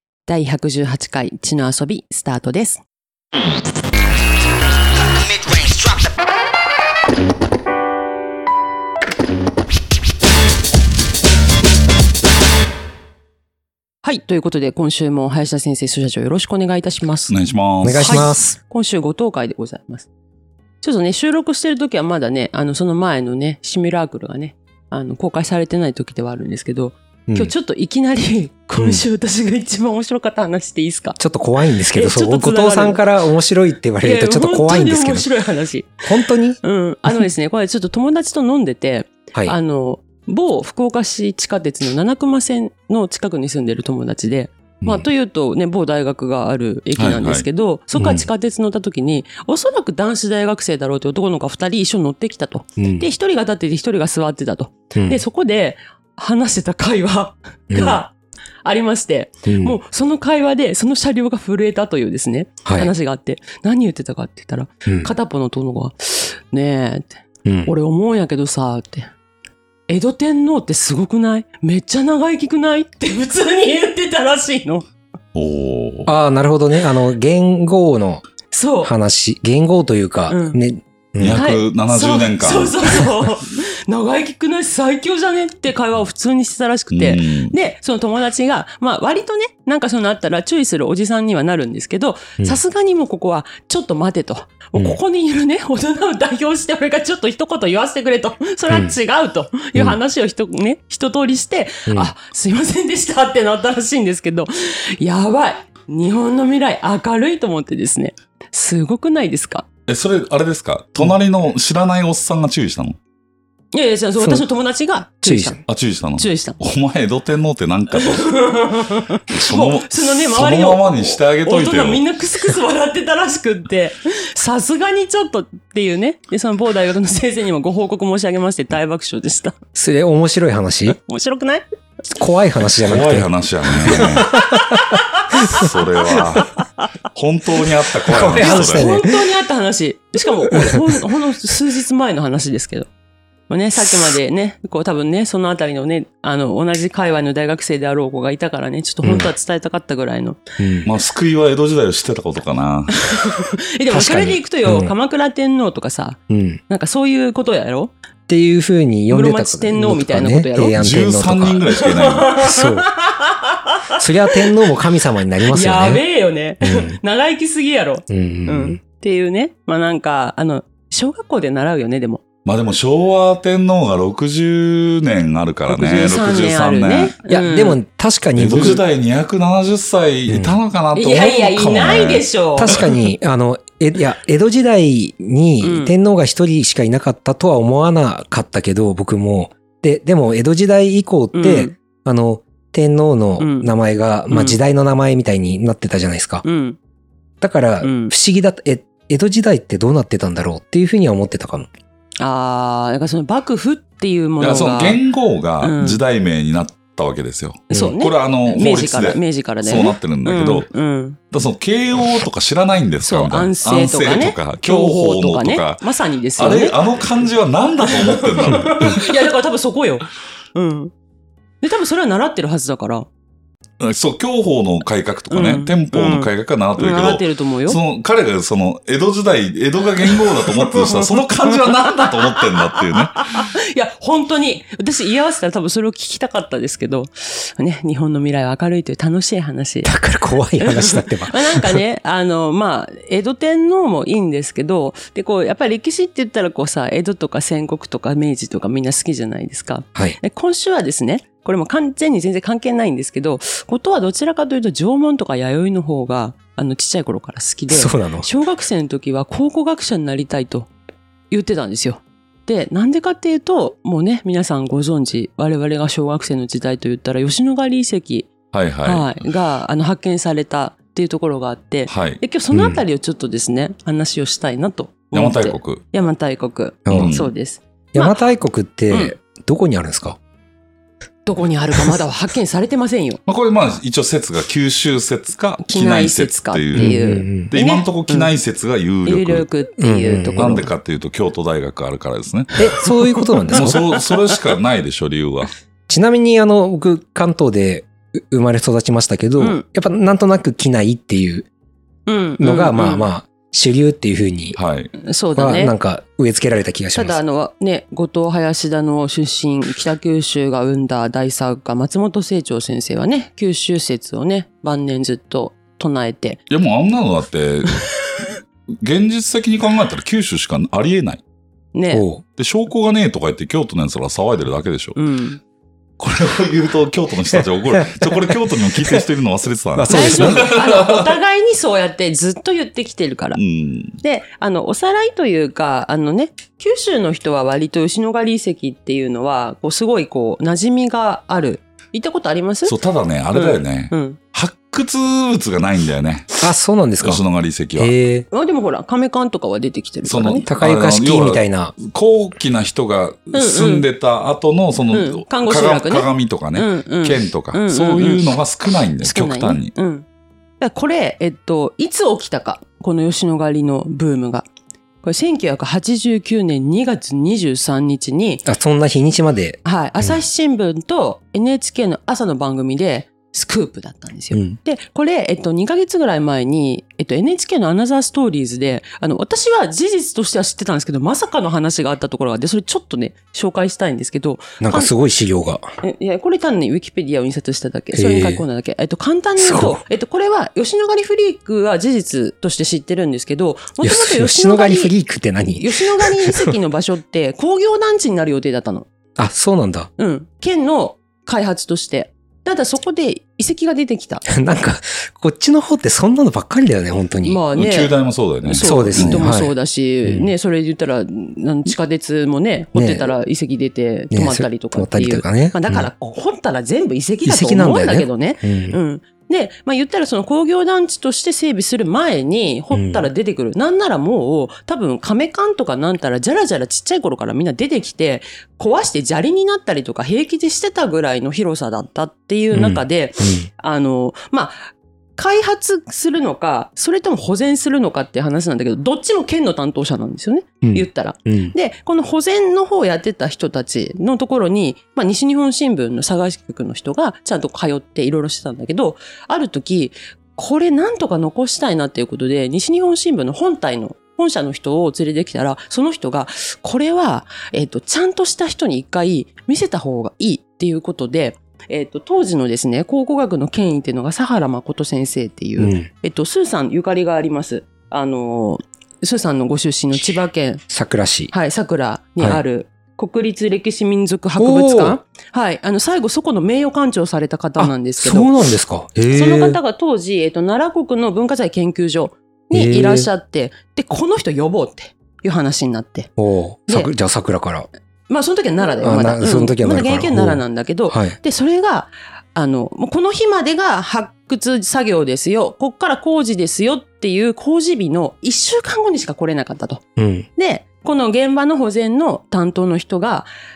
第118回地の遊びスタートです。 Mid-range, drop the はい。ということで、今週も林田先生、スジャ長よろしくお願いいたしますお。願いしまおす。願いします。今週ご当会でございます。ちょっとね、収録してる時はまだね、あの、その前のね、シミュラークルがね、あの、公開されてない時ではあるんですけど、うん今日ちょっといきな り、今週私が一番面白かった話していいですか、ちょっと怖いんですけえど、そうちょっと後つながる藤さんから面白いって言われるとちょっと怖いんですや、本当にけど面白い話。本当に うん。あのですね、これちょっと友達と飲んでて、はあい。の、某福岡市地下鉄の七熊線の近くに住んでる友達で、まあ、というとね、某大学がある駅なんですけど、そこから地下鉄乗った時に、おそらく男子大学生だろうという男の子が二人一緒に乗ってきたと。うんで、一人が立ってて一人が座ってたと。うんで、そこで話してた会話が ありまして、うんもうその会話でその車両が震えたというですね、はい話があって、何言ってたかって言ったら、うん片方の男の子が、ねえって、うん俺思うんやけどさ、って。江戸天皇ってすごくないめっちゃ長生きくないって普通に言ってたらしいの。おーああ、なるほどね。あの、元号のそう。話、元号というか、うんね、うん270年間。そうそうそうそう。長生きくない最強じゃねって会話を普通にしてたらしくて。うんで、その友達が、まあ割とね、なんかそういうのあったら注意するおじさんにはなるんですけどう、んさすがにもうここはちょっと待てと。もうここにいるね、 大人を代表して俺がちょっと一言言わせてくれと。それは違うという話をひと、ね、一通りして、うんあ、すいませんでしたってなったらしいんですけど、やばい。日本の未来明るいと思ってですね。すごくないですかえ、それ、あれですか隣の知らないおっさんが注意したのいやいや、そうそう私の友達が注注意意ししたたの。。あ、注意したの注意したの。お前、江戸天皇ってなん かと。そもうそのね、周りそののままにしてあげと大いてよ人。みんなクスクス笑ってたらしくって、さすがにちょっとっていうね。で、その某大学の先生にもご報告申し上げまして大爆笑でした。それ面白い話面白くない怖い話じゃなく怖いて。話やね。それは、本当にあった怖怖いい話話そだれ。ね本当にあった話。しかも、ほん ほんの数日前の話ですけど。まあね、さっきまでね、こう多分ね、そのあたりのね、あの、同じ界隈の大学生であろう子がいたからね、ちょっと本当は伝えたかったぐらいの。うんまあ、救いは江戸時代を知ってたことかな。え、でもそれでいくとよ、確かにうん鎌倉天皇とかさ、うんっなんかそういうことやろていうふうに読んでた室町天皇みたいなことやろ平安天皇とか。 13人ぐらいしかいないの。そう。そりゃ天皇も神様になりますよね。やべえよね。うん 長生きすぎやろ。うんうんう。うんんっていうね。まあなんか、あの、小学校で習うよね、でも。まあでも昭和天皇が60年あるからね。 63年あるね。いや、うんでも確かに江戸僕、時代270歳いたのかなとい思うかも、やねいや、いないでしょう。確 かに、あの、え、いや、江戸時代うんに天皇が一人しかいなかったとは思わなかったけど、僕も。で、でも江戸時代以降って、うんあの、天皇のうん名前が、まうあん時代の名前みたいになってたじゃないですか。うん。だから、う不ん思議だった、え、江戸時代ってどうなってたんだろうっていうふうには思ってたかも。ああ、だからその幕府っていうもだかのが。らその元号うんが時代名になったわけですよ。そうね。これはあの、明法治か律ら、で明治からだよそね。うなってるんだけど、だかうん。うんらその慶応とか知らないんですそかう、みたいな安政とかね。安政享保のとか。享ね。まさにですあよれ、ね。あの漢字は何だと思ってんだろういや、だから多分そこよ。うん。で、多分それは習ってるはずだから。うん そう、享保の改革とかね、うん天保の改革は習ってるけど、習ってると思うよ。その、彼がその、江戸時代、江戸が元号だと思ってる人 は、その漢字は何だと思ってんだっていうね。いや、本当に、私言い合わせたら多分それを聞きたかったですけど、ね、日本の未来は明るいという楽しい話。だから怖い話だってば。まあ、なんか ね、あの、まあ、江戸天皇もいいんですけど、で、こう、やっぱり歴史って言ったら、こうさ、江戸とか戦国とか明治とかみんな好きじゃないですか。はい。で今週はですね、これも完全に全然関係ないんですけど、ことはどちらかというと、縄文とか弥生の方が、あの、ちっちゃい頃から好き で、そうなの。小学生の時は考古学者になりたいと言ってたんですよ。で、なんでかっていうと、もうね、皆さんご存知、我々が小学生の時代と言ったら、吉野ヶ里遺跡、はいははいがあの発見されたっていうところがあってい。、はい。で今日そのあたりをちょっとですね、話をしたいなと邪思馬って。台国。邪馬台国。うんそうです。邪馬台国って、どこにあるんですか、どこにあるかまだ発見されてません 。よまあ、これまあ一応説が九州説か畿畿内内説説かかっってていいうう。んで、ね今のところ機内説が有力。有力っていうところ。なんでかっていうと京都大学あるからですね。え、 そういうことなんですもうかそそれしかないでしょ、理由は。ちなみに、あの、僕、関東でう生まれ育ちましたけど、うんやっぱなんとなく機内っていううん。のが、まあまあ。あ、主流っていうふうに、はい。そうだは、ねな。んか植え付けられた気がしたます。だあのね、後藤林田の出身、北九州が生んだ大作家、松本清張先生はね、九州説をね、晩年ずっと唱えて、いやもうあんなのだって、現実的に考えたら九州しかありえない。ね、おうで、証拠がねえとか言って京都のやつら騒いでるだけでしょ。うん。これを言うと京都の人たち怒る。ちょ、これ京都にも聞いてる人いるの忘れてたま なあ、。そうですね大。丈夫あの、お互いにそうやってずっと言ってきてるからう。ん。で、あの、おさらいというか、あのね、九州の人は割と吉野ヶ里遺跡っていうのは、こう、すごいこう、馴染みがある。行ったことありますそう、ただね、あれだよね。うん。発掘物がないんだよね。あ、そうなんですか。吉野ヶ里遺跡は。ええあでもほら、亀缶とかは出てきてるからね。高床式みたいな。高貴な人が住んでた後の、その、うん看護集落ね鏡鏡とかね、うんうん。剣とうんうんうか、んそういうのが少ないんだよ、少極ないね端に。うん。だからこれ、えっと、いつ起きたか。この吉野ヶ里のブームが。これ、1989年2月23日に、あ、そんな日にちまで。はい、朝日新聞と NHK の朝の番組で、スクープだったんですよ。うん。で、これ、えっと、2ヶ月ぐらい前に、えっと、NHK のアナザーストーリーズで、あの、私は事実としては知ってたんですけど、まさかの話があったところがあって、それちょっとね、紹介したいんですけど、なんかすごい資料が。えいや、これ単にウィキペディアを印刷しただけ、へーそれに書き込んだだけ。えっと、簡単に言うすごいと、えっと、これは、吉野ヶ里フリークは事実として知ってるんですけど、もといもやと吉野ヶ里フリークって何吉野ヶ里遺跡の場所っ て、工業団地になる予定だったの。あ、そうなんだ。 うん。県の開発として。ただそこで遺跡が出てきた。なんか、こっちの方ってそんなのばっかりだよね、本当に。まあね。中大もそうだよね。そうですね糸もそうだし、はいね、それで言ったら、なん地下鉄もね、掘ってたら遺跡出てね止まったりとかっていう。止まったりとかねまあ、だから、掘ったら全部遺跡だと遺跡なん思うだんよねだけどね。うんうん。で、まあ言ったらその工業団地として整備する前に掘ったら出てくる。なんならもう、多分亀缶とかなんたら、じゃらじゃらちっちゃい頃からみんな出てきて、壊して砂利になったりとか平気でしてたぐらいの広さだったっていう中で、うんあの、まあ、開発するのか、それとも保全するのかっていう話なんだけど、どっちも県の担当者なんですよね。うん言ったら。うんで、この保全の方をやってた人たちのところに、まあ、西日本新聞の佐賀支局の人がちゃんと通っていろいろしてたんだけど、ある時、これなんとか残したいなっていうことで、西日本新聞の本体の、本社の人を連れてきたら、その人が、これは、えっ、と、ちゃんとした人に一回見せた方がいいっていうことで、えっ、と、当時のですね、考古学の権威っていうのが、佐原誠先生っていう、うんえっと、スーさんゆかりがあります。あの、スーさんのご出身の千葉県桜市。はい、桜にある、国立歴史民族博物館。はい、あの、最後そこの名誉館長された方なんですけど、そうなんですか。えその方が。が当時、えっと、奈良国の文化財研究所にいらっしゃって、で、この人呼ぼうっていう話になって。おうでさくじゃあ桜から。まあ、その時は奈良だよ、あまだ。なその時はまだ奈現良役かは奈良なんだけど、はい。で、それが、あの、もうこの日までが発掘作業ですよ、こっから工事ですよっていう工事日の1週間後にしか来れなかったと。うん。で、この現場の保全の担当の人が、